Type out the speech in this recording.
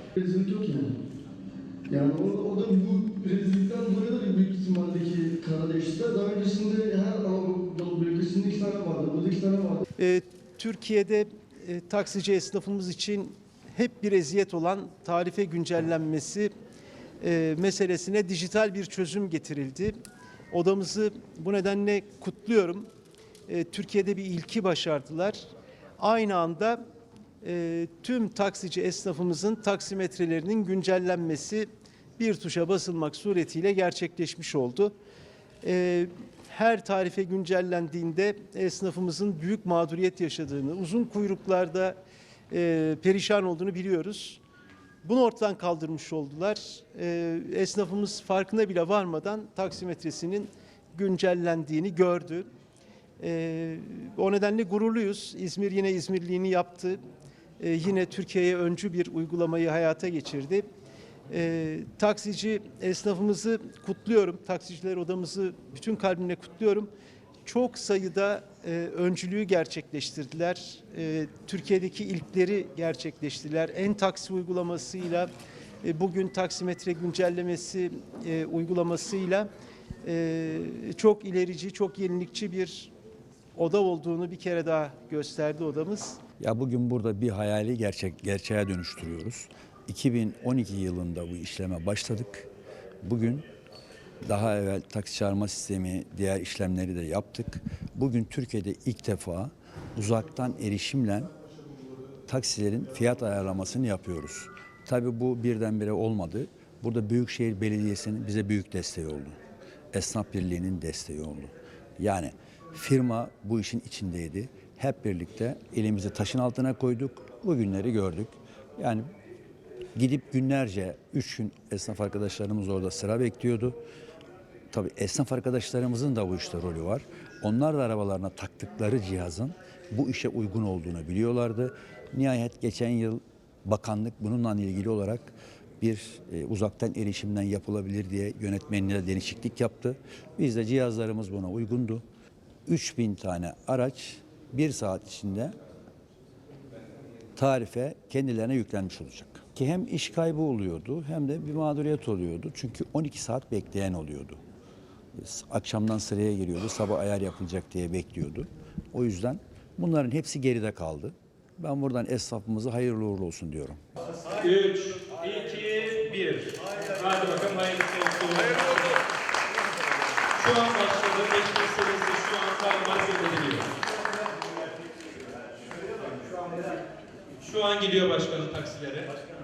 Rezillik yok yani. Yani o, o da bu rezillikten dolayı da büyük ihtimaldeki Karadeş'te daha öncesinde her Anadolu bölgesinde iki tane vardı. Burada iki tane vardı. Ee, Türkiye'de e, taksici esnafımız için hep bir eziyet olan tarife güncellenmesi e, meselesine dijital bir çözüm getirildi. Odamızı bu nedenle kutluyorum. E, Türkiye'de bir ilki başardılar. Aynı anda e, tüm taksici esnafımızın taksimetrelerinin güncellenmesi bir tuşa basılmak suretiyle gerçekleşmiş oldu. E, her tarife güncellendiğinde esnafımızın büyük mağduriyet yaşadığını, uzun kuyruklarda e, perişan olduğunu biliyoruz. Bunu ortadan kaldırmış oldular. E, esnafımız farkına bile varmadan taksimetresinin güncellendiğini gördü. E, o nedenle gururluyuz. İzmir yine İzmirliğini yaptı. E, yine Türkiye'ye öncü bir uygulamayı hayata geçirdi. E, taksici esnafımızı kutluyorum. Taksiciler odamızı bütün kalbimle kutluyorum. Çok sayıda e, öncülüğü gerçekleştirdiler. E, Türkiye'deki ilkleri gerçekleştirdiler. En taksi uygulamasıyla e, bugün taksimetre güncellemesi e, uygulamasıyla e, çok ilerici, çok yenilikçi bir oda olduğunu bir kere daha gösterdi odamız. Ya bugün burada bir hayali gerçek gerçeğe dönüştürüyoruz. 2012 yılında bu işleme başladık. Bugün daha evvel taksi çağırma sistemi, diğer işlemleri de yaptık. Bugün Türkiye'de ilk defa uzaktan erişimle taksilerin fiyat ayarlamasını yapıyoruz. Tabii bu birdenbire olmadı. Burada Büyükşehir Belediyesi'nin bize büyük desteği oldu. Esnaf Birliği'nin desteği oldu. Yani firma bu işin içindeydi. Hep birlikte elimizi taşın altına koyduk. Bu günleri gördük. Yani gidip günlerce, üç gün esnaf arkadaşlarımız orada sıra bekliyordu. Tabii esnaf arkadaşlarımızın da bu işte rolü var. Onlar da arabalarına taktıkları cihazın bu işe uygun olduğunu biliyorlardı. Nihayet geçen yıl bakanlık bununla ilgili olarak bir e, uzaktan erişimden yapılabilir diye yönetmenliğe değişiklik yaptı. Biz de cihazlarımız buna uygundu. 3000 tane araç bir saat içinde tarife kendilerine yüklenmiş olacak. Ki hem iş kaybı oluyordu hem de bir mağduriyet oluyordu. Çünkü 12 saat bekleyen oluyordu. Akşamdan sıraya giriyordu, sabah ayar yapılacak diye bekliyordu. O yüzden bunların hepsi geride kaldı. Ben buradan esnafımıza hayırlı uğurlu olsun diyorum. 3, 2, 1. Hadi bakalım hayırlısı olsun. Şu an başladı. Beş meselesi şu an talimat Şu an gidiyor başkanım taksilere.